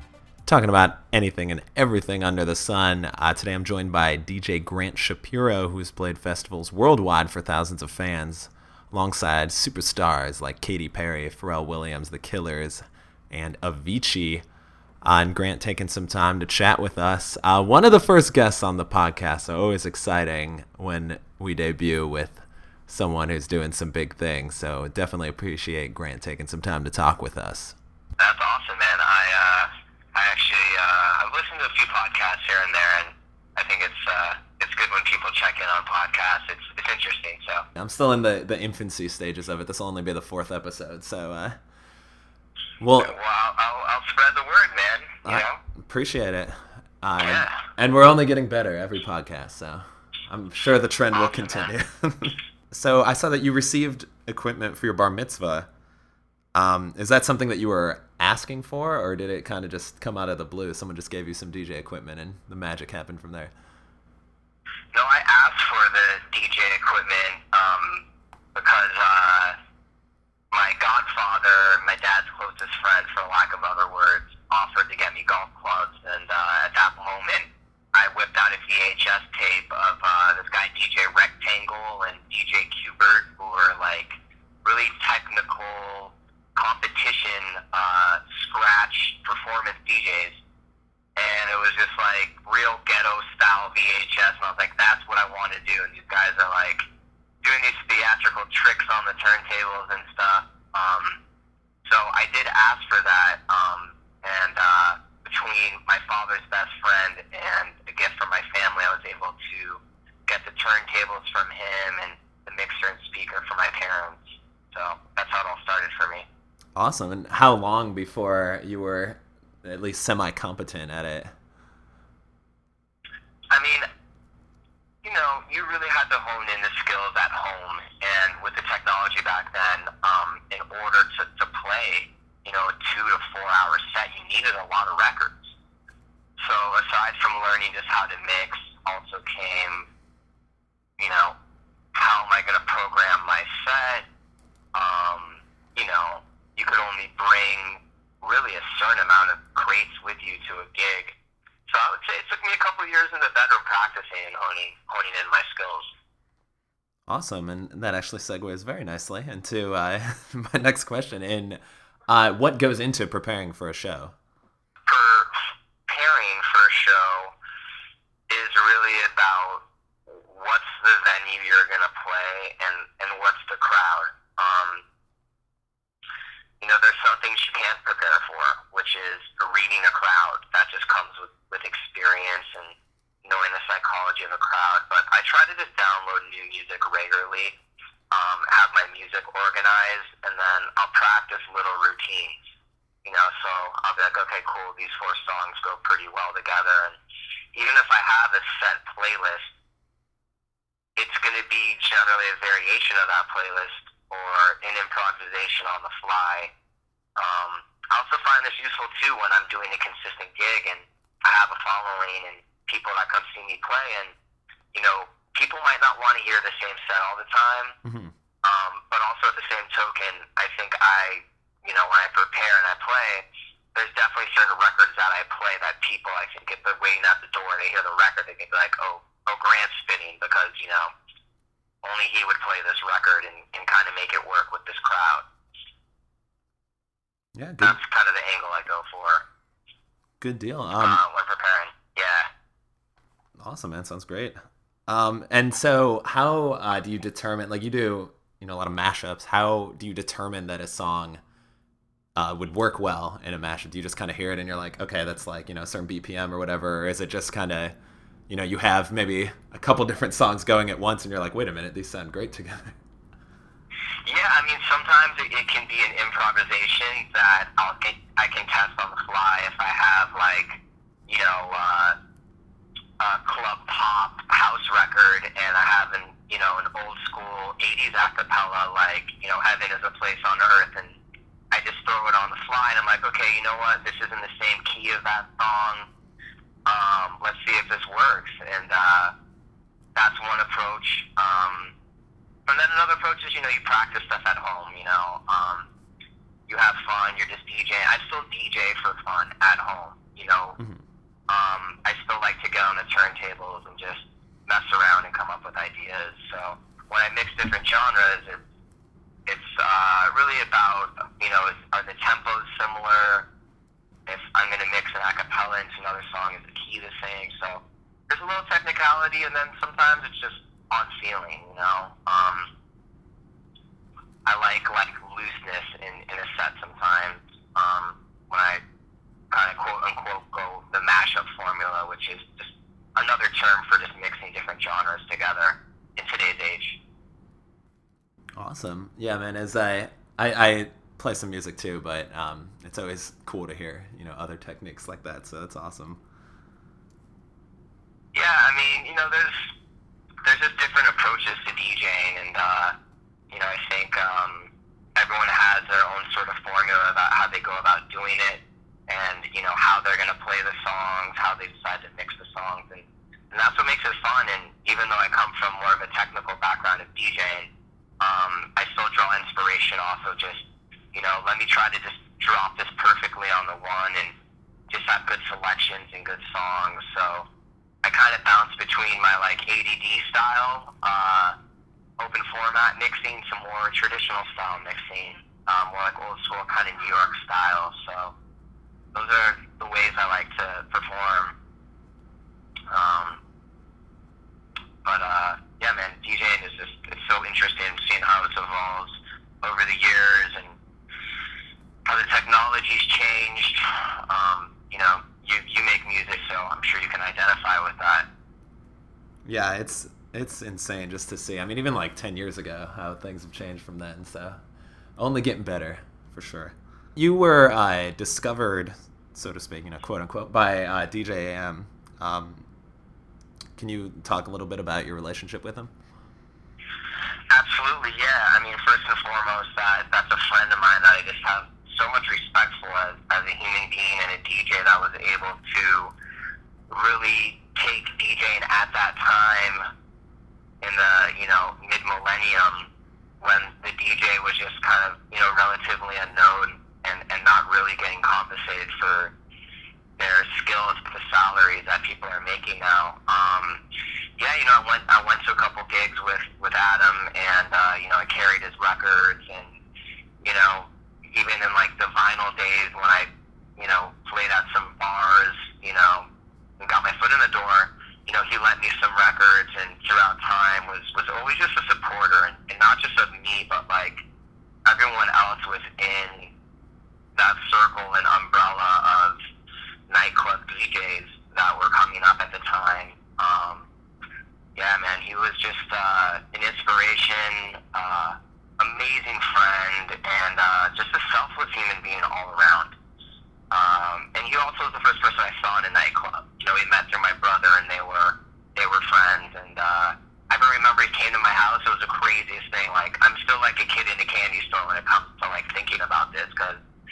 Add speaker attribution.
Speaker 1: talking about anything and everything under the sun. Uh, today I'm joined by DJ Grant Shapiro, who's played festivals worldwide for thousands of fans, alongside superstars like Katy Perry, Pharrell Williams, The Killers, and Avicii. Uh, and Grant taking some time to chat with us. Uh, one of the first guests on the podcast, so always exciting when we debut with someone who's doing some big things. So definitely appreciate Grant taking some time to talk with us.
Speaker 2: That's awesome, man. I uh, I actually uh, I've listened to a few podcasts here and there, and I think it's uh, it's good when people check in on podcasts. It's it's interesting. So
Speaker 1: I'm still in the the infancy stages of it. This will only be the fourth episode, so. Uh, well,
Speaker 2: well I'll, I'll, I'll spread the word, man. You I know?
Speaker 1: appreciate it.
Speaker 2: Uh, yeah.
Speaker 1: And we're only getting better every podcast, so I'm sure the trend will continue. so I saw that you received equipment for your bar mitzvah. Um, is that something that you were asking for, or did it kind of just come out of the blue? Someone just gave you some DJ equipment, and the magic happened from there.
Speaker 2: No, I asked for the DJ equipment um, because uh, my godfather, my dad's closest friend, for lack of other words, offered to get me golf clubs, and uh, at that moment, I whipped out a VHS tape of uh, this guy DJ Rectangle and DJ Qbert, who were like really technical competition uh, scratch performance DJs, and it was just like real ghetto style VHS, and I was like, that's what I want to do, and these guys are like doing these theatrical tricks on the turntables and stuff. Um, so I did ask for that, um, and uh, between my father's best friend and a gift from my family, I was able to get the turntables from him and the mixer and speaker from my parents. So that's how it all started for me.
Speaker 1: Awesome. And how long before you were at least semi competent at it?
Speaker 2: I mean, you know, you really had to hone in the skills at home. And with the technology back then, um, in order to, to play, you know, a two to four hour set, you needed a lot of records. So aside from learning just how to mix, also came, you know, how am I going to program my set? Um, you know, you could only bring really a certain amount of crates with you to a gig so I would say it took me a couple years in the bedroom practicing and honing honing in my skills.
Speaker 1: Awesome, and that actually segues very nicely into uh, my next question. In uh, what goes into preparing for a show?
Speaker 2: Preparing for a show is really about what's the venue you're gonna play and and what's the crowd. Um, you know, there's some things you can't prepare for, which is reading a crowd. That just comes with with experience and knowing the psychology of a crowd. But I try to just download new music regularly, um, have my music organized, and then I'll practice little routines. You know, so I'll be like, okay, cool, these four songs go pretty well together. And even if I have a set playlist, it's going to be generally a variation of that playlist or an improvisation on the fly. Um, I also find this useful too when I'm doing a consistent gig and I have a following and people that come see me play, and you know, people might not want to hear the same set all the time. Mm-hmm. Um, but also at the same token, I think I, you know, when I prepare and I play, there's definitely certain records that I play that people, I think, if they're waiting at the door and they hear the record, they can be like, oh, oh, Grant's spinning because you know, only he would play this record and, and kind of make it work with this crowd.
Speaker 1: Yeah, good.
Speaker 2: That's kind of the angle I go for.
Speaker 1: Good deal. Um,
Speaker 2: uh, we're preparing. Yeah.
Speaker 1: Awesome, man. Sounds great. Um, and so, how uh, do you determine? Like, you do, you know, a lot of mashups. How do you determine that a song uh, would work well in a mashup? Do you just kind of hear it and you're like, okay, that's like you know a certain BPM or whatever, or is it just kind of, you know, you have maybe a couple different songs going at once and you're like, wait a minute, these sound great together.
Speaker 2: Yeah, I mean, sometimes it, it can be an improvisation that I'll get, I can test on the fly if I have like, you know, uh, a club pop house record and I have an, you know, an old school 80s acapella like, you know, Heaven is a Place on Earth and I just throw it on the fly and I'm like, okay, you know what, this isn't the same key of that song. Um, let's see if this works. And, uh, that's one approach. Um, and then another approach is, you know, you practice stuff at home. You know, um, you have fun. You're just DJing. I still DJ for fun at home. You know,
Speaker 1: Mhm.
Speaker 2: um, I still like to get on the turntables and just mess around and come up with ideas. So when I mix different genres, it's it's uh, really about you know is, are the tempos similar? If I'm going to mix an acapella into another song, is the key the same? So there's a little technicality, and then sometimes it's just on feeling. You know, um, I like like looseness in, in a set sometimes. Um, when I kind of quote unquote go the mashup formula, which is just another term for just mixing different genres together in today's age.
Speaker 1: Awesome. Yeah, man. As I, I, I play some music too, but um, it's always cool to hear you know other techniques like that. So that's awesome.
Speaker 2: Yeah, I mean, you know, there's there's just different approaches to DJing, and uh, you know, I think um, everyone has their own sort of formula about how they go about doing it, and you know how they're gonna play the songs, how they decide to mix the songs, and, and that's what makes it fun. And even though I come from more of a technical background of DJing, um, I still draw inspiration off of just you know, let me try to just drop this perfectly on the one and just have good selections and good songs. So I kind of bounce between my like ADD style, uh, open format mixing to more traditional style mixing, um, more like old school kind of New York style. So those are the ways I like to perform. Um, but uh, yeah, man, DJing is just it's so interesting seeing how it's evolved over the years and how the technology's changed. Um, you know, you you make music, so I'm sure you can identify with that.
Speaker 1: Yeah, it's it's insane just to see. I mean, even like ten years ago, how things have changed from then. So only getting better for sure. You were uh, discovered, so to speak, you know, quote unquote, by uh, DJ AM. Um, can you talk a little bit about your relationship with him?
Speaker 2: Absolutely, yeah. I mean, first and foremost, that that's a friend of mine that I just have so much respect for as, as a human being and a DJ that was able to really take DJing at that time in the you know mid millennium when the DJ was just kind of you know relatively unknown and and not really getting compensated for their skills the salaries that people are making now. Um, yeah, you know, I went I went to a couple gigs with with Adam, and uh, you know, I carried his records, and you know, even in like the vinyl days when I, you know, played at some bars, you know, and got my foot in the door. You know, he lent me some records, and throughout time was just a supporter, and, and not just of me, but like everyone else within that circle and umbrella of nightclub DJs that were coming up at the time. Um, yeah, man, he was just uh, an inspiration, uh, amazing friend, and uh, just a selfless human being all around. Um, and he also was the first person I saw in a nightclub. You know, we met through my brother, and they were they were friends. And uh, I even remember he came to my house. It was the craziest thing. Like I'm still like a kid in a candy store when it comes to like thinking about this because